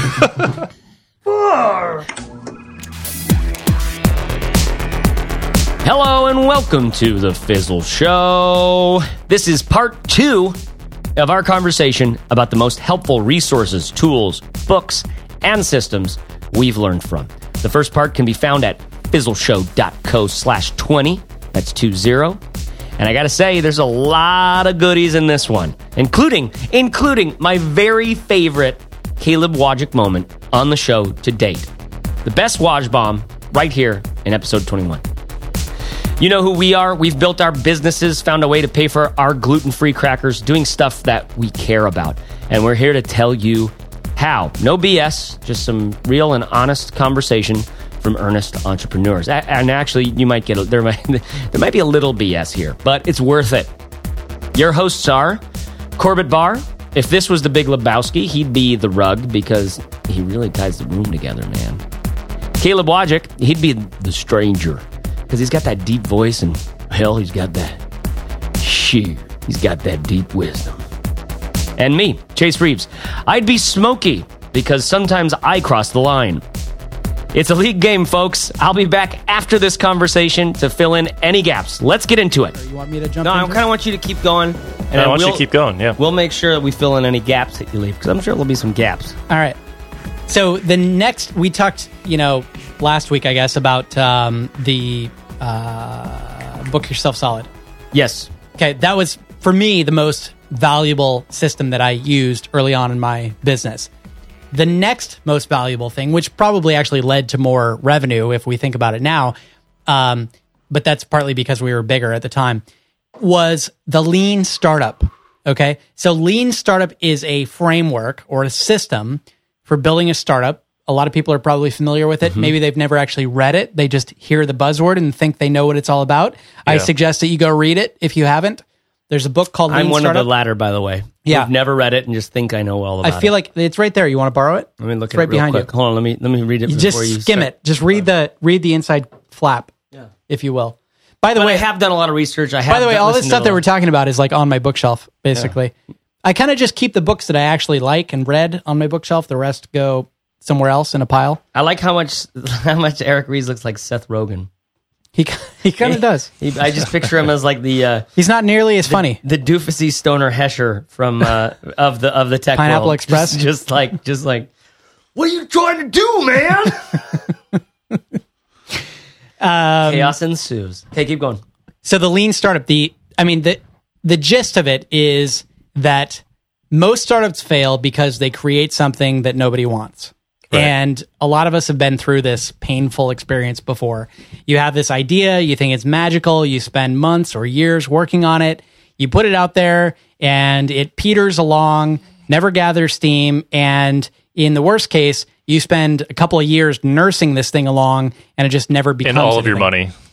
Hello and welcome to the Fizzle Show. This is part two of our conversation about the most helpful resources, tools, books, and systems we've learned from. The first part can be found at fizzleshow.co slash 20. That's 20. And I gotta say, there's a lot of goodies in this one, including, including my very favorite Caleb Wojcik moment on the show to date. The best Woj bomb right here in episode 21. You know who we are. We've built our businesses, found a way to pay for our gluten free crackers, doing stuff that we care about. And we're here to tell you how. No BS, just some real and honest conversation from earnest entrepreneurs. A- And actually, you might get a, there might there might be a little BS here, but it's worth it. Your hosts are Corbett Barr. If this was the Big Lebowski, he'd be the rug because he really ties the room together, man. Caleb Wojcik, he'd be the stranger because he's got that deep voice and hell, he's got that sheer. He's got that deep wisdom. And me, Chase Reeves, I'd be smoky because sometimes I cross the line. It's a league game, folks. I'll be back after this conversation to fill in any gaps. Let's get into it. You want me to jump? No, I into kind of want you to keep going. And I then want you we'll- to keep going. Yeah. We'll make sure that we fill in any gaps that you leave because I'm sure there'll be some gaps. it? All right. So the next we talked, you know, last week I guess about um, the uh, book yourself solid. Yes. Okay, that was for me the most valuable system that I used early on in my business. The next most valuable thing, which probably actually led to more revenue if we think about it now, um, but that's partly because we were bigger at the time, was the lean startup. Okay. So, lean startup is a framework or a system for building a startup. A lot of people are probably familiar with Mm-hmm. it. Maybe they've never actually read it. They just hear the buzzword and think they know what it's all about. I suggest that you go read it if you haven't. There's a book called I'm Lean one Startup. of the latter, by the way. Yeah. I've never read it and just think I know all about it. I feel like it's right there. You want to borrow it? Let me look it's at right it real behind quick. you. Hold on, let me let me read it. Just before you skim start. it. Just read the read the inside flap, if you will. By the But way, I have done a lot of research. I have by the way, all this stuff that we're talking talking about is like on my bookshelf, basically. I kind of just keep the books that I actually like and read on my bookshelf. The rest go somewhere else in a pile. I like how much how much Eric Rees looks like Seth Rogen. He he kind of does. He, I just picture him as like the uh, He's not nearly as funny. the doofusy stoner Hesher from uh, of the of the tech Pineapple world. Express? Just, just like just like what are you trying to do, man? Um, Chaos ensues. Okay, keep going. So the lean startup, the I mean the the gist of it is that most startups fail because they create something that nobody wants. And a lot of us have been through this painful experience before. You have this idea, you think it's magical, you spend months or years working on it, you put it out there and it peters along, never gathers steam, and in the worst case, you spend a couple of years nursing this thing along and it just never becomes And all of your anything money.